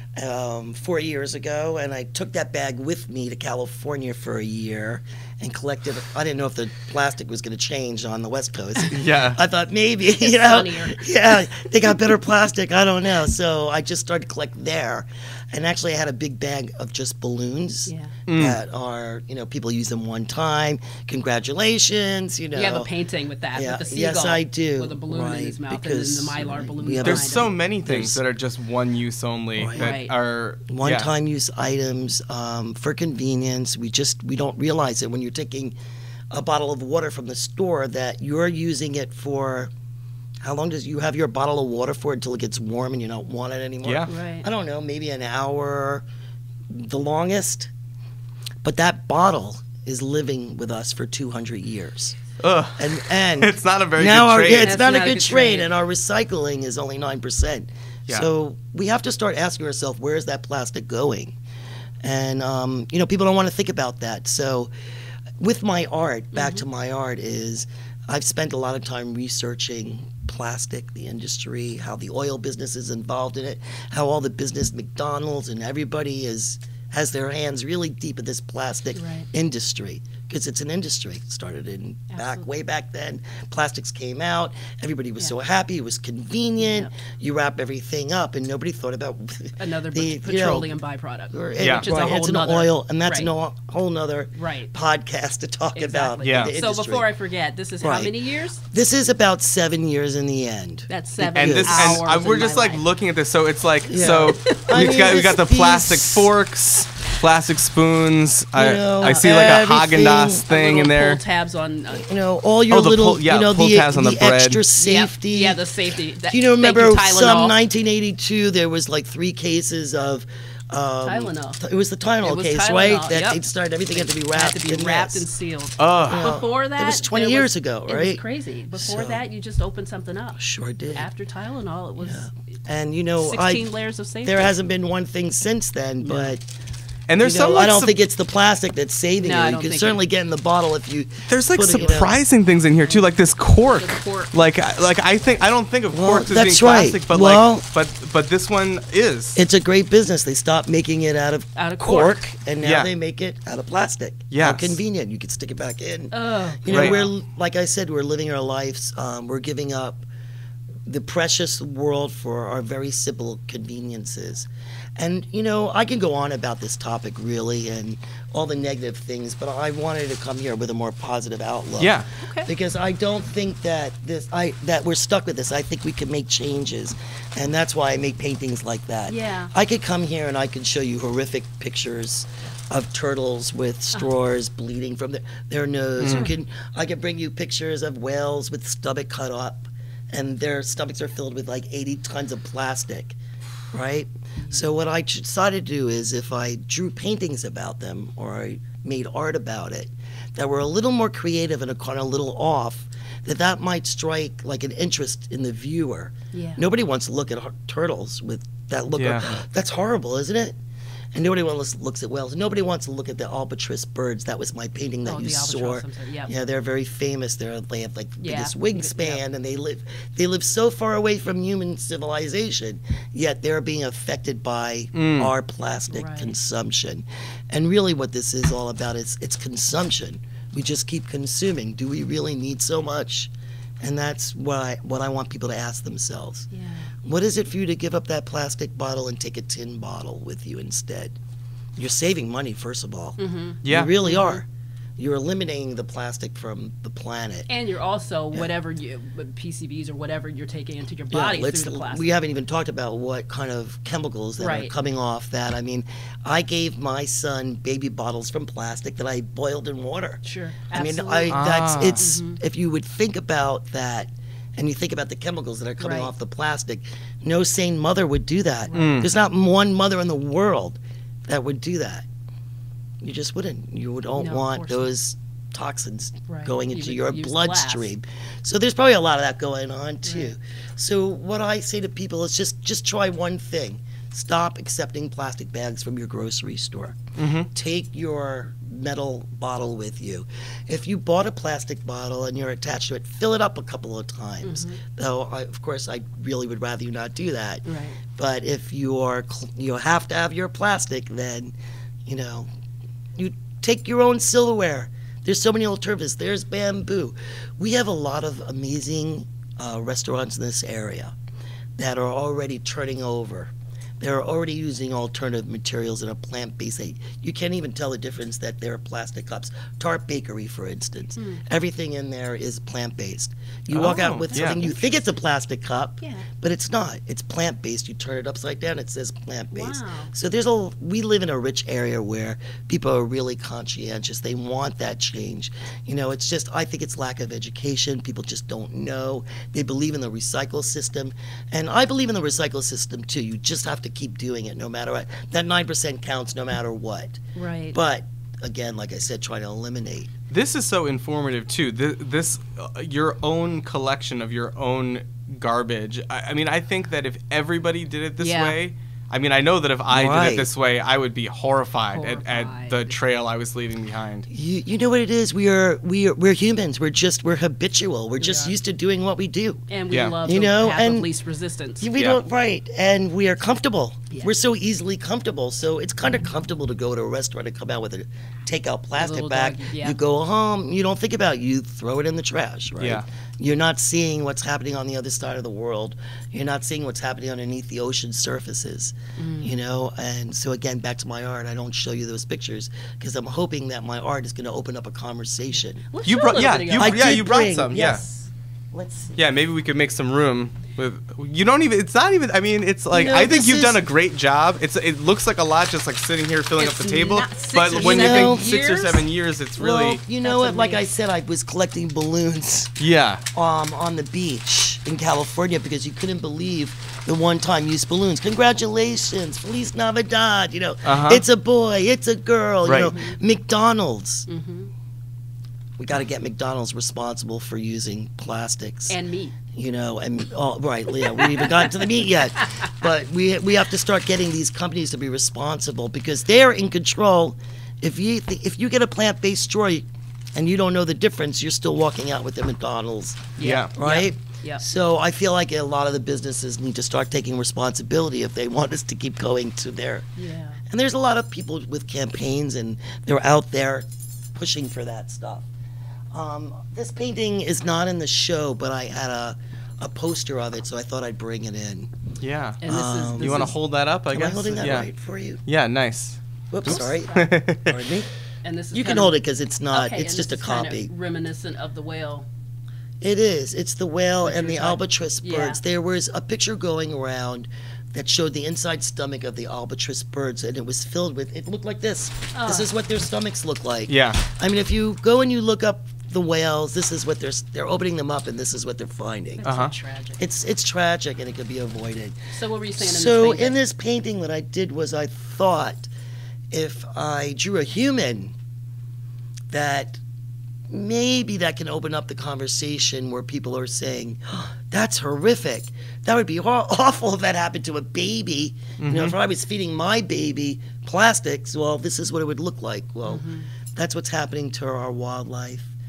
um, four years ago, and I took that bag with me to California for a year and collected. I didn't know if the plastic was going to change on the West Coast. Yeah. I thought maybe you know, funnier. yeah, they got better plastic. I don't know. So I just started collecting there, and actually I had a big bag of just balloons Yeah. that are you know people use them one time. Congratulations, you know. You have a painting with that, Yeah, with the seagull. yes, I do, With a balloon in his right, mouth because and then the mylar balloon. we have There's so him. many things There's- that are just one use only Right. that Right. are one-time use items um, for convenience. We just we don't realize it when you're taking a bottle of water from the store that you're using it for. How long does you have your bottle of water for until it gets warm and you don't want it anymore? Yeah. Right. I don't know, maybe an hour, the longest. But that bottle is living with us for 200 years. Ugh. And and It's not a very now good our, trade. Yeah, it's That's not, not a a good good trade, trade. and our recycling is only nine percent. Yeah. So we have to start asking ourselves, where is that plastic going? And um, you know, people don't want to think about that. So with my art, back to my art is I've spent a lot of time researching plastic, the industry, how the oil business is involved in it, how all the business, McDonald's and everybody is has their hands really deep in this plastic Right. industry because it's an industry. It started in back way back then. Plastics came out. Everybody was Yeah. so happy. It was convenient. You wrap everything up, and nobody thought about Another the, pe- you know, petroleum byproduct. or- Yeah. Which is a whole it's an nother- oil, and that's right. no whole nother Right. podcast to talk about. Exactly. Yeah. the So before I forget, this is how many years? this is about seven years in the end. That's seven and this hours. and we're in just my like life. looking at this so it's like Yeah. so I we've got we got the piece- plastic forks plastic spoons I, know, I see like a everything- Haagen-Dazs thing in there tabs on. Uh, You know, all your Oh, little, pull- yeah, you know, pull the, tabs on the bread. extra yeah, safety. Yeah, the safety. That, Do you know, remember Tylenol. some 1982? There was like three cases of um, Tylenol. It was the Tylenol was case, Tylenol, right? That yep. they started everything had to be wrapped. Had wrapped to be in wrapped and sealed. Ugh. Before that, it was 20 there years ago, It was right? crazy. Before So- that, you just opened something up. Sure did. After Tylenol, it was and you know, 16 I layers of safety. there hasn't been one thing since then, but and there's you know, some I don't sup- think it's the plastic that's saving No, you. You can certainly it- get in the bottle if you. there's like put it, you know- surprising things in here too like this cork cork. like like I think I don't think of Well, corks as being right. plastic but Well- like but but this one is It's a great business. They stopped making it out of, Out of cork. and now Yeah. they make it out of plastic. Yeah. How convenient. You can stick it back in. Ugh. You know, Right. we're like I said, we're living our lives. Um, we're giving up the precious world for our very simple conveniences. And you know, I can go on about this topic really and all the negative things, but I wanted to come here with a more positive outlook. Yeah. Okay. Because I don't think that this I that we're stuck with this. I think we can make changes. And that's why I make paintings like that. Yeah. I could come here and I could show you horrific pictures of turtles with uh-huh. straws bleeding from their, their nose. You mm. can I could bring you pictures of whales with stomach cut up and their stomachs are filled with like 80 tons of plastic, right? So what I decided to do is if I drew paintings about them or I made art about it that were a little more creative and a kind of a little off, that that might strike like an interest in the viewer. Yeah. Nobody wants to look at turtles with that look. Yeah. Of, that's horrible, isn't it? And nobody wants looks at whales. Nobody wants to look at the albatross birds. That was my painting that Oh, you the saw. albatross, I'm sorry, yep. Yeah, they're very famous. They're they have like Yeah. biggest wingspan, and they live they live so far away from human civilization. Yet they're being affected by mm. our plastic Right. consumption. And really, what this is all about is it's consumption. We just keep consuming. Do we really need so much? And that's what I, what I want people to ask themselves. Yeah. What is it for you to give up that plastic bottle and take a tin bottle with you instead? You're saving money, first of all. Mm-hmm. yeah You really are. you're eliminating the plastic from the planet. And you're also whatever you PCBs or whatever you're taking into your Yeah, body let's- through the plastic. We haven't even talked about what kind of chemicals that are coming off that. I mean, I gave my son baby bottles from plastic that I boiled in water. sure. I mean, I that's Ah. it's Mm-hmm. if you would think about that and you think about the chemicals that are coming Right. off the plastic, no sane mother would do that. Mm. There's not one mother in the world that would do that. You just wouldn't. You would don't No, want course not. those toxins Right. going into would your use bloodstream. So there's probably a lot of that going on too. So what I say to people is just just try one thing. Stop accepting plastic bags from your grocery store. Take your metal bottle with you. If you bought a plastic bottle and you're attached to it, fill it up a couple of times. Though, I, of course, I really would rather you not do that. Right. But if you're you have to have your plastic, then you know you take your own silverware. There's so many alternatives. There's bamboo. We have a lot of amazing uh, restaurants in this area that are already turning over. They're already using alternative materials in a plant-based. They, you can't even tell the difference that they're plastic cups. Tart Bakery, for instance, hmm. everything in there is plant-based. You walk Oh, out with yeah. something you think it's a plastic cup, Yeah. but it's not. It's plant-based. You turn it upside down, it says plant-based. Wow. So there's a we live in a rich area where people are really conscientious. They want that change. You know, it's just I think it's lack of education. People just don't know. They believe in the recycle system, and I believe in the recycle system too. You just have to keep doing it no matter what. That nine percent counts no matter what. right. But again, like I said, trying to eliminate. This is so informative too. This, this uh, your own collection of your own garbage. I, I mean, I think that if everybody did it this Yeah. way, I mean, I know that if I did it this way, I would be horrified, At, at the trail I was leaving behind. You, you know what it is? We are we are we're humans. We're just we're habitual. We're just are. used to doing what we do. and we Yeah. love You the know, path and- of least resistance. We Yeah. don't right, and we are comfortable. Yeah. We're so easily comfortable, so it's kind of comfortable to go to a restaurant and come out with a takeout plastic little bag. doggy, yeah. You go home, you don't think about it, you throw it in the trash, right? Yeah. You're not seeing what's happening on the other side of the world. You're not seeing what's happening underneath the ocean surfaces. Mm. You know, and so again, back to my art, I don't show you those pictures because I'm hoping that my art is going to open up a conversation. Let's You show brought, little yeah, you, of I your- yeah, you brought bring- some, yes. Let's see. yeah, yeah. Maybe we could make some room with. You don't even. It's not even. I mean, it's like know, I think you've is- done a great job. It's. It looks like a lot, just like sitting here filling up the table. But when you seven think six or seven years, it's really. well, you know That's what? Like I said, I was collecting balloons. yeah. um, on the beach in California because you couldn't believe the one-time use balloons. Congratulations, Feliz Navidad. You know, Uh-huh. it's a boy, it's a girl. Right. You know, McDonald's. Mhm. We got to get McDonald's responsible for using plastics. And meat. you know, and oh, right, yeah, we haven't gotten to the meat yet, but we we have to start getting these companies to be responsible because they're in control. If you if you get a plant-based straw and you don't know the difference, you're still walking out with the McDonald's Yeah. right? Yeah. So I feel like a lot of the businesses need to start taking responsibility if they want us to keep going to their. Yeah. And there's a lot of people with campaigns, and they're out there pushing for that stuff. Um, this painting is not in the show, but I had a, a poster of it, so I thought I'd bring it in. Yeah. And this is Um, this You want to hold that up? I Am guess. I holding that yeah. right for you? Yeah. Nice. Whoops, sorry. Pardon me. and this is You can kind hold it because it's not. okay, it's and just a this is kind of copy. reminiscent of the whale. It is. It's the whale What and the were talking- albatross Yeah. birds. There was a picture going around that showed the inside stomach of the albatross birds, and it was filled with. It looked like this. This Ah. is what their stomachs look like. Yeah. I mean, if you go and you look up the whales, this is what they're they're opening them up, and this is what they're finding. That's Uh-huh. so tragic. It's it's tragic, and it could be avoided. So what were you saying in So this painting? in this painting, what I did was I thought if I drew a human, that maybe that can open up the conversation where people are saying, "Oh, "That's horrific. That would be awful if that happened to a baby." You know, if I was feeding my baby plastics, well, this is what it would look like. Well, that's what's happening to our wildlife.